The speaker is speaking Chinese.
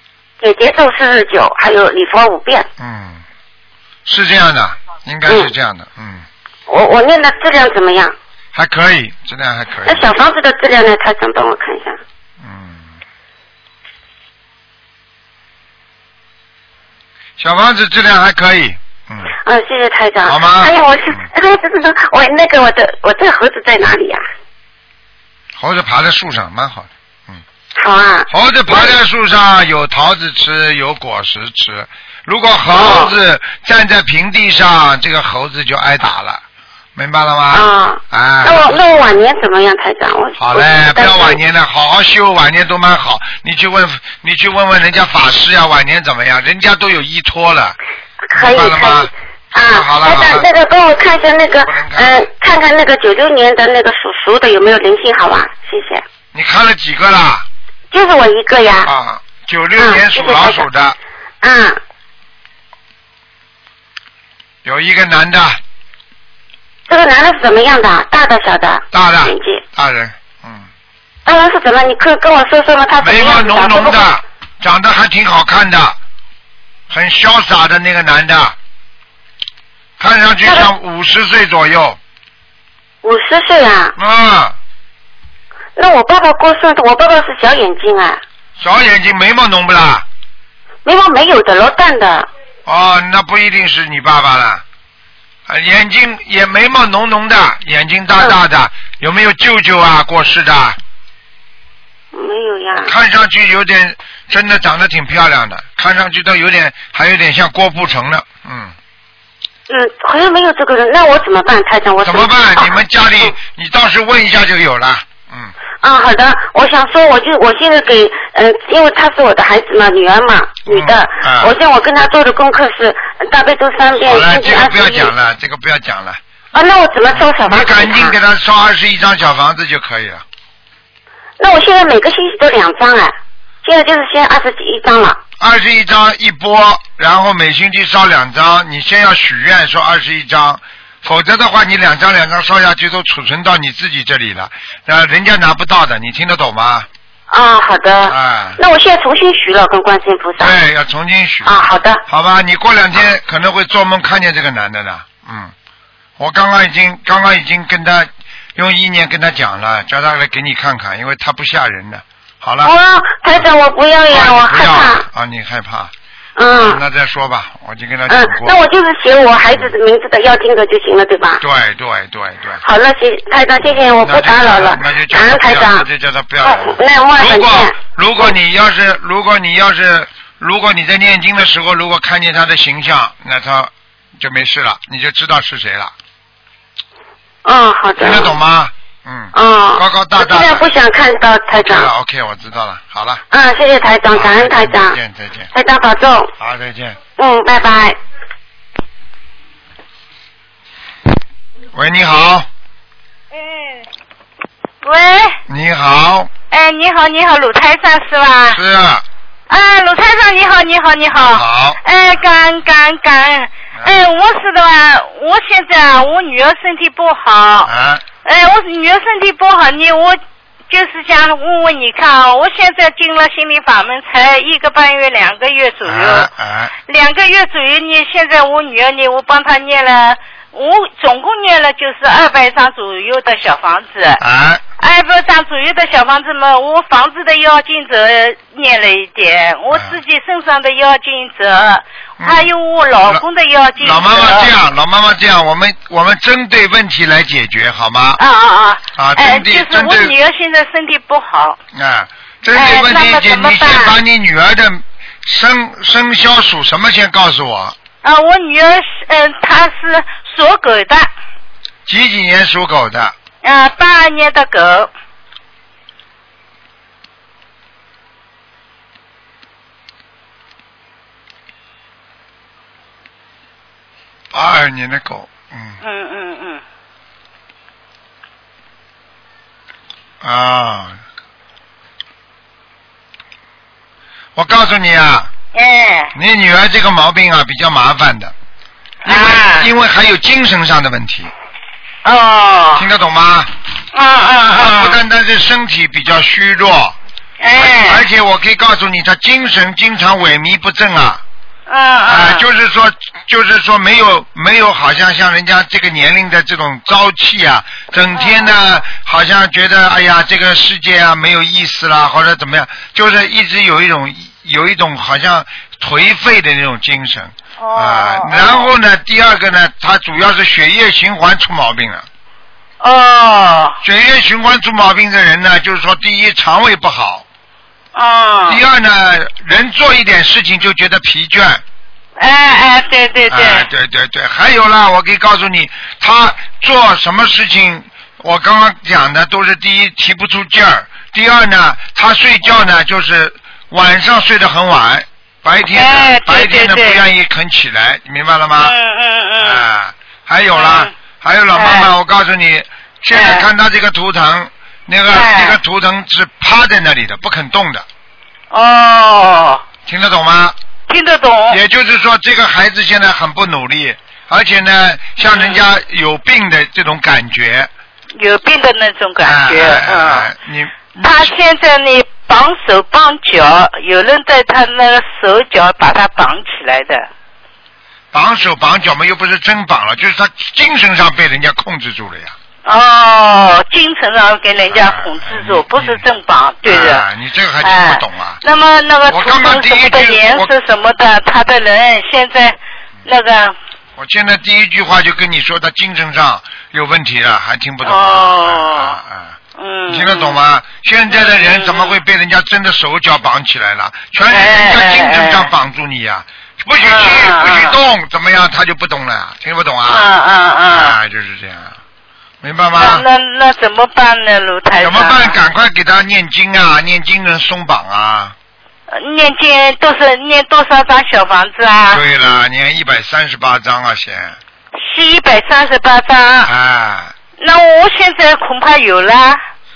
姐姐咒四十九，还有礼佛五遍。嗯，是这样的，应该是这样的，嗯，我我念的质量怎么样？还可以，质量还可以那。小房子的质量呢？他想帮我看一下。嗯，小房子质量还可以，嗯，嗯，谢谢台长。好吗哎呀，我是，哎呀，真的，我那个我的我这个猴子在哪里呀、猴子爬在树上蛮好的。好啊。猴子爬在树上有桃子吃，有果实吃。如果猴哦子站在平地上，这个猴子就挨打了，明白了吗？啊。啊那我那我晚年怎么样，台长？我好我嘞是，不担要心晚年了，好好修，晚年都蛮好。你去问，你去问问人家法师呀、晚年怎么样？人家都有依托了，可以明白了可吗以。啊，好了台好长，了那个帮我看一下那个，不能看嗯、看看那个九六年的那个属鼠的有没有灵性，好吧？谢谢。你看了几个啦？就是我一个呀。啊，九六年属老鼠的。嗯，有一个男的，这个男的是怎么样的？大的小的？大的年纪。大人，嗯，当然是怎么？你可以跟我说说吗？他怎么眉毛样子啊浓会不浓会的，长得还挺好看的，很潇洒的那个男的，看上去像五十岁左右，五十岁啊，嗯，那我爸爸过世，我爸爸是小眼睛啊，小眼睛，眉毛浓不啦？眉毛没有的，罗蛋的。哦，那不一定是你爸爸了，啊，眼睛也眉毛浓浓的，眼睛大大嗯的，有没有舅舅啊？过世的，没有呀，看上去有点，真的长得挺漂亮的，看上去都有点，还有点像郭富城了，嗯。嗯，好像没有这个人，那我怎么办，台长？我怎么啊办？你们家里嗯，你到时问一下就有了。嗯，啊，好的，我想说，我就我现在给，呃，因为她是我的孩子嘛，女儿嘛，女的，嗯我现在我跟她做的功课是呃大悲咒三遍好，了，心这经个二不要十一。讲了，这个不要讲了，啊，那我怎么烧小房你子赶紧她给他烧二十一张小房子就可以了。那我现在每个星期都两张哎，现在就是先二十几一张了。二十一张一波，然后每星期烧两张。你先要许愿说二十一张，否则的话你两张两张烧下去都储存到你自己这里了，那人家拿不到的，你听得懂吗？啊，好的。哎那我现在重新许了，跟观世音菩萨。对，要重新许。啊，好的。好吧，你过两天可能会做梦看见这个男的的，嗯，我刚刚已经刚刚已经跟他用意念跟他讲了，叫他来给你看看，因为他不吓人的。好了，啊哦，台长，我不要你呀，我不害要怕。啊，你害怕，嗯那再说吧，我就跟他讲嗯，过。那我就是写我孩子的名字的要经者就行了，对吧？对对对对，好了，谢台长，谢谢，我不打扰了那就，叫他感恩不台要，那长。就叫他不要来哦了。那我如很果见。如果你要是如果你要是如果你在念经的时候，如果看见他的形象，那他就没事了，你就知道是谁了，嗯，好的。听得懂？吗？嗯，嗯。高高大大的我现在不想看到台对了长。 ，OK，我知道了，好了，嗯，谢谢台长，感恩台再长。见再见，台长保重。好再见。嗯，拜拜。喂，你好，嗯，喂，你好，哎，你好，你好，鲁台上是吧？是啊，鲁台上，你好，你好，你好。好，哎，感感感恩。哎，我是的吧？我现在啊，我女儿身体不好。嗯啊，哎，我女儿身体不好，你我就是想问问你看啊，我现在进了心理法门才一个半月、两个月左右。啊啊，两个月左右呢，现在我女儿呢，我帮她念了，我总共念了就是二百张左右的小房子，啊，二百张左右的小房子嘛，我房子的妖精者念了一点，我自己身上的妖精者，嗯还有我老公的妖精者。老妈妈这样，老妈妈这样，我们我们针对问题来解决好吗？啊啊啊！啊哎，针就对是针我对女儿现在身体不好，啊，针对问哎那么题解，怎么你先办把你女儿的生生肖属什么先告诉我，啊，我女儿是嗯、她是属狗的，几几年属狗的，啊，八二年的狗，八二年的狗，嗯嗯嗯嗯，啊，我告诉你啊，哎，你女儿这个毛病啊比较麻烦的，因为、啊因为还有精神上的问题，哦，听得懂吗？啊啊她不啊！单单是身体比较虚弱，而哎，且我可以告诉你，她精神经常萎靡不振啊。啊啊啊，，就是说，就是说没有没有，好像像人家这个年龄的这种朝气啊，整天嗯呢，好像觉得哎呀，这个世界啊没有意思啦，或者怎么样，就是一直有一种有一种好像颓废的那种精神哦啊。然后呢，第二个呢，他主要是血液循环出毛病了。哦血液循环出毛病的人呢，就是说，第一肠胃不好，哦，第二呢，人做一点事情就觉得疲倦。哎哎，对对对，哎对对对，还有啦，我可以告诉你，他做什么事情，我刚刚讲的都是第一提不出劲儿，第二呢，他睡觉呢就是晚上睡得很晚，白天呢、哎对白天呢不对对愿意肯起来，你明白了吗？嗯嗯嗯，啊，还有啦，嗯还有老妈妈，哎我告诉你，现在哎看他这个图腾，那个、哎那个图腾是趴在那里的，不肯动的，哦，听得懂吗？听得懂，也就是说，这个孩子现在很不努力，而且呢，像人嗯家有病的这种感觉。有病的那种感觉，哎哎哎嗯。哎你他现在呢，绑手绑脚，有人在他那个手脚把他绑起来的。绑手绑脚嘛，又不是真绑了，就是他精神上被人家控制住了呀。哦，精神上给人家控制哎住，不是正绑，对的。啊你这个还真哎，不懂啊！那么那个我图刚刚腾第什一么的句颜我色什么的，他的人现在那个我现在第一句话就跟你说，他精神上有问题了，还听不懂啊？哦啊啊啊嗯，你听得懂？吗？现在的人嗯怎么会被人家真的手脚绑起来了？全是人家精神上绑住你呀、不许去，嗯不嗯许动，怎么样？他就不懂了，听不懂嗯啊？嗯嗯。啊，就是这样，明白那吗？那那怎么办呢，卢台怎长？么办？赶快给他念经啊，念经能松绑啊。呃念经都是念多少张小房子啊？对了，念一百三十八章啊，先。是一百三十八张。啊，那我现在恐怕有了。